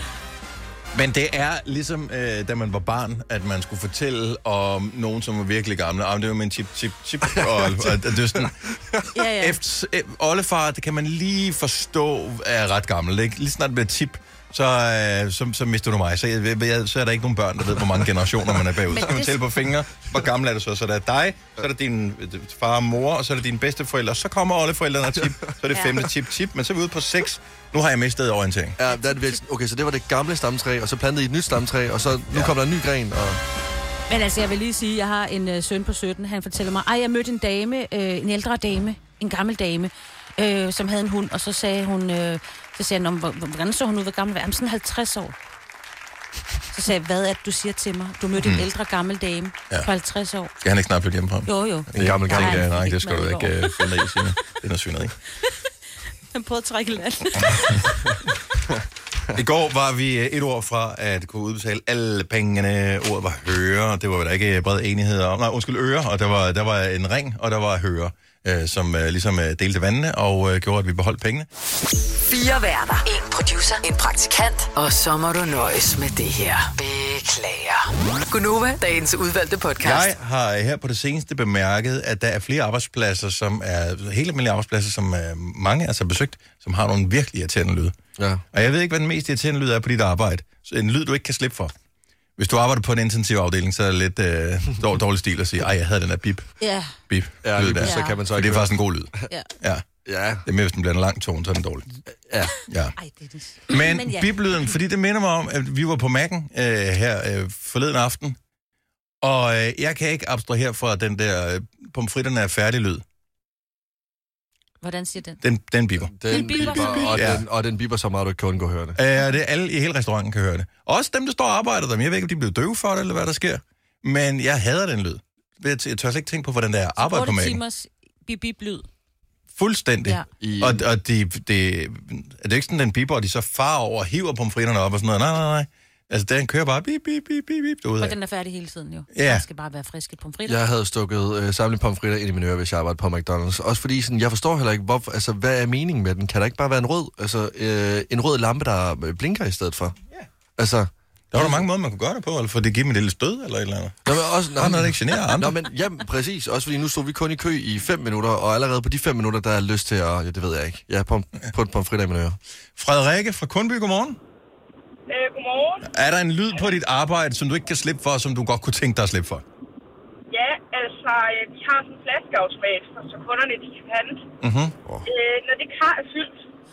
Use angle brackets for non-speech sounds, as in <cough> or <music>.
Men det er ligesom, øh, da man var barn, at man skulle fortælle om nogen, som var virkelig gamle. Ah, men det var min chip, chip, chip. Og, og, og, det er sådan, Ja, ja. Efter, øh, oldefar, det kan man lige forstå, er ret gammel. Ikke? Lige snart det bliver tip, så, øh, så, så mister du mig. Så, jeg, jeg, så er der ikke nogen børn, der ved, hvor mange generationer man er bagud. Men Så kan man det- tælle på fingre. Hvor gammel er du så? Så der er dig, så er der din øh, far og mor, og så er der dine bedsteforældre. Så kommer oldeforældrene og tip. Så er det Ja. femte tip, tip. Men så er vi ude på seks. Nu har jeg mistet orientering. Ja, der er det virkelig, okay, så det var det gamle stamtræ, og så plantede I et nyt stamtræ, og så nu ja. kom der en ny gren, og Men altså, jeg vil lige sige, at jeg har en øh, søn på 17. Han fortæller mig, at jeg mødte en dame, øh, en ældre dame, en gammel dame, øh, som havde en hund, og så sagde hun, øh, så sagde han, "Nå, men hvordan så hun ud, hvor gammel var hun?" "Jamen, sådan 50 år. Så sagde jeg, hvad er det, du siger til mig? Du mødte en ældre gammel dame Mm. Ja. ja. på 50 år. Skal han ikke snart flytte hjemmefra? Jo, jo. en gammel Jeg gren. tænker, Ja, nej, fik det skal man du i ikke går. øh, finde dig i, Signe. Det er noget svineri. Han prøvede at trække i land. I går var vi øh, et år fra at kunne udbetale alle pengene. Ordet var høre, og det var der ikke øh, bred enighed om. Nej, undskyld, øre, og der var, der var en ring, og der var høre, øh, som øh, ligesom øh, delte vandene og øh, gjorde, at vi beholdt pengene. Fire værter. En producer. En praktikant. Og så må du nøjes med det her. Beklager. beklager. Gunova, dagens udvalgte podcast. Jeg har her på det seneste bemærket, at der er flere arbejdspladser, som er helt almindelige arbejdspladser, som øh, mange altså har besøgt, som har nogle virkelig irriterende lyde. Ja. Og jeg ved ikke, hvad den mest irriterende lyd er på dit arbejde. Så en lyd, du ikke kan slippe for. Hvis du arbejder på en intensivafdeling, så er det lidt øh, dår- dårlig stil at sige, ej, jeg havde den der <laughs> bip, Ja, bip Ja, lyd lige der. pludselig, så kan man så Og ikke det er faktisk en god lyd. ja. Ja. Ja, Det er mere, hvis den bliver en lang tone, så er den dårlig. ja. Ja. Ej, det er det. Men, Men Men ja. biblyden, fordi det minder mig om, at vi var på Mac'en øh, her øh, forleden aften, og øh, jeg kan ikke abstrahere fra den der øh, pomfritterne er færdig lyd. Hvordan siger den? Den, den biber. Den biber. biber, og, Ja. den, og den biber så meget, du ikke kan undgå hørende. Øh, det er alle i hele restauranten kan høre det. Også dem, der står og arbejder der. Jeg ved ikke, om de bliver døve for det, eller hvad der sker. Men jeg hader den lyd. Jeg t- jeg tør slet ikke tænke på, hvordan det er at arbejde på 8 Mac'en. timers bip-bip-lyd. Fuldstændig. Ja. I, Og, og de, de, er det ikke sådan, den biber, og de så far over og hiver pomfritterne op og sådan noget? Nej, nej, nej. Altså, den kører bare bip, bip, bip, bip, bip Og derude. den er færdig hele tiden jo. Ja. Den skal bare være friske pomfritter. Ja. Jeg havde stukket øh, samlet pomfritter ind i min øre, hvis jeg arbejdede på McDonald's. Også fordi sådan, jeg forstår heller ikke, hvorfor, altså, hvad er meningen med den? Kan der ikke bare være en rød, altså, øh, en rød lampe, der øh, blinker i stedet for? Ja. Altså, Der var der mange måder, man kunne gøre det på, eller for det giver dem et lille stød, eller et eller andet. Nå, men også, nå, Bare noget, der ikke <laughs> generer andre. Nå, men, jamen, præcis. Også fordi nu stod vi kun i kø i 5 minutter, og allerede på de 5 minutter, der er lyst til at... Ja, det ved jeg ikke. Jeg er på, på en pomfritter i mine ører. Frederikke fra Kundby, godmorgen. Øh, godmorgen. Er der en lyd på dit arbejde, som du ikke kan slippe for, og som du godt kunne tænke dig at slippe for? Ja, altså, øh, vi har sådan en flaskeautomat, så så kunderne de kan pande. Mhm. Øh, når det kar er fyldt,